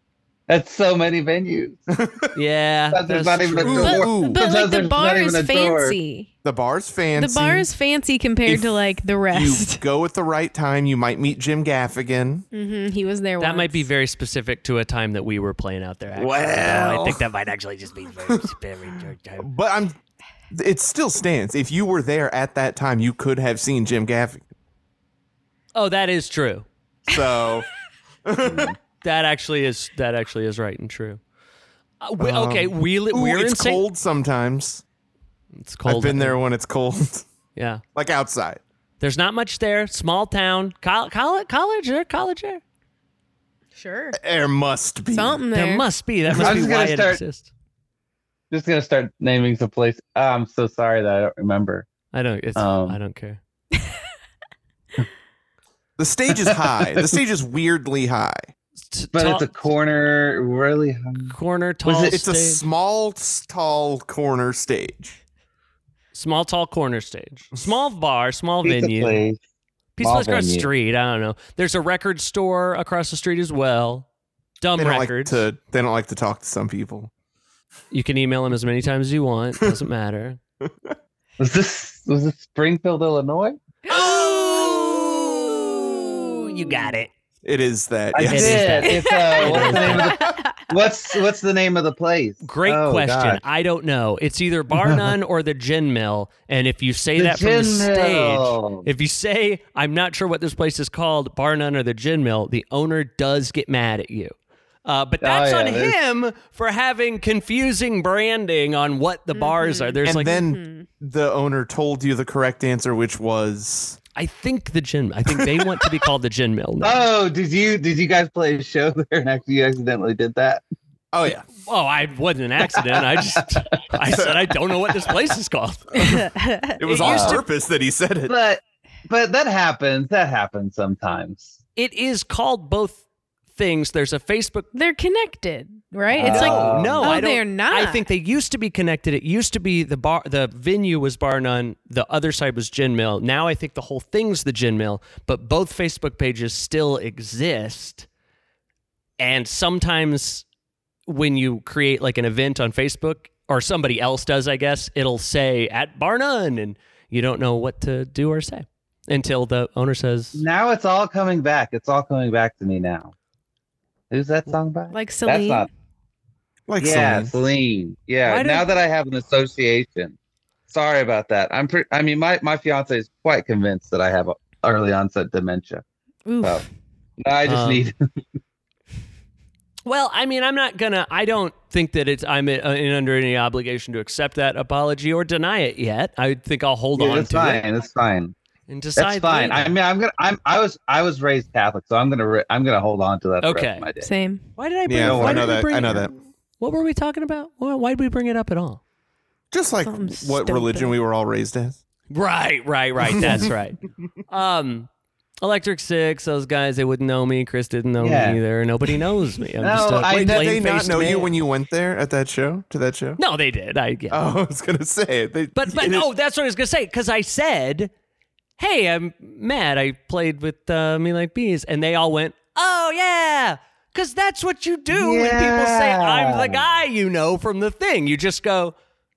That's so many venues. Yeah, But there's that's not even a true. door. But, Ooh. but like Sometimes the there's bar not is even a door. fancy. The bar's fancy. The bar is fancy compared If to like the You rest. go at the right time. You might meet Jim Gaffigan. hmm he was there. That might once. be very specific to a time that we were playing out there. Actually. Well. I think that might actually just be very, very short time. But I'm. It still stands. If you were there at that time, you could have seen Jim Gaffigan. Oh, that is true. So That actually is that actually is right and true. Uh, we, Um, okay, we li- ooh, we're in it's Saint- cold sometimes. It's cold. I've been out there when it's cold, Yeah, like outside. there's not much there. Small town, col- college, college air, college air. Sure. There must be. Something there. There must be. That must I'm be just gonna why it start- exists. Just gonna start naming some place. Ah, I'm so sorry that I don't remember. I don't. It's, Um, I don't care. The stage is high. the stage is weirdly high. T- But tall- it's a corner, really. high- corner tall it- It's a stage. small, s- tall corner stage. small tall corner stage. Small bar. Small Pizza venue. place. Pizza Small place across the venue. street. I don't know. There's a record store across the street as well. Dumb They don't like records. to. They don't like to talk to some people. You can email them as many times as you want. Doesn't matter. Was this was this Springfield, Illinois? Oh, you got it. It is that. I It is yes. did. that. It's uh, It what's is the name of the what's what's the name of the place? Great Oh, question. God. I don't know. It's either Bar None or the Gin Mill. And if you say The that from the Gin stage, Mill. if you say, I'm not sure what this place is called, Bar None or the Gin Mill, the owner does get mad at you. Uh, but Oh, that's yeah, on there's- him for having confusing branding on what the bars Mhm. are. There's And like, then Mhm. the owner told you the correct answer, which was I think the gin. I think they want to be called the gin mill. now. Oh, did you did you guys play a show there and actually you accidentally did that? oh yeah, oh, I wasn't an accident. I just, I said I don't know what this place is called. Hmm. it was It on used to- purpose that he said it. But but that happens. That happens sometimes. It is called both things. There's a Facebook. They're connected, right? It's like Oh, no, no, oh, I don't. they're not. I think they used to be connected. It used to be the bar, the venue was Bar None, the other side was Gin Mill. Now I think the whole thing's the Gin Mill, but both Facebook pages still exist. And sometimes when you create like an event on Facebook or somebody else does, I guess, it'll say at Bar None and you don't know what to do or say until the owner says, Now it's all coming back. It's all coming back to me now. Who's that song by? like That's Celine. Oh, not. Like yeah, Celine. Celine. Yeah. Why do- now that I have an association. Sorry about that. I'm pretty. I mean, my my fiance is quite convinced that I have early onset dementia. Oof. Oh. I just Um, need. Well, I mean, I'm not gonna. I don't think that it's. I'm in, in under any obligation to accept that apology or deny it yet. I think I'll hold Yeah, on it's to it fine. It's fine. and That's decide. fine. later. I mean, I'm gonna. I'm. I was. I was raised Catholic, so I'm gonna. Re- I'm gonna hold on to that. For the rest Okay. of my day. Same. why did I bring? Yeah, why I did know we that- Bring I know it- that. What were we talking about? Why, why did we bring it up at all? Just like Something what stupid. religion we were all raised as. Right, right, right. That's right. Um, Electric Six. Those guys, they wouldn't know me. Chris didn't know Yeah. me either. Nobody knows me. I'm No, just a I- Wait, did they not plain-faced know you man. when you went there at that show? To that show? No, they did. I yeah. Oh, I was gonna say it. They, But but it- no, that's what I was gonna say because I said, "Hey, I'm mad. I played with uh, me like bees," and they all went, "Oh yeah." Cause that's what you do when people say I'm the Yeah. guy you know from the thing. You just go,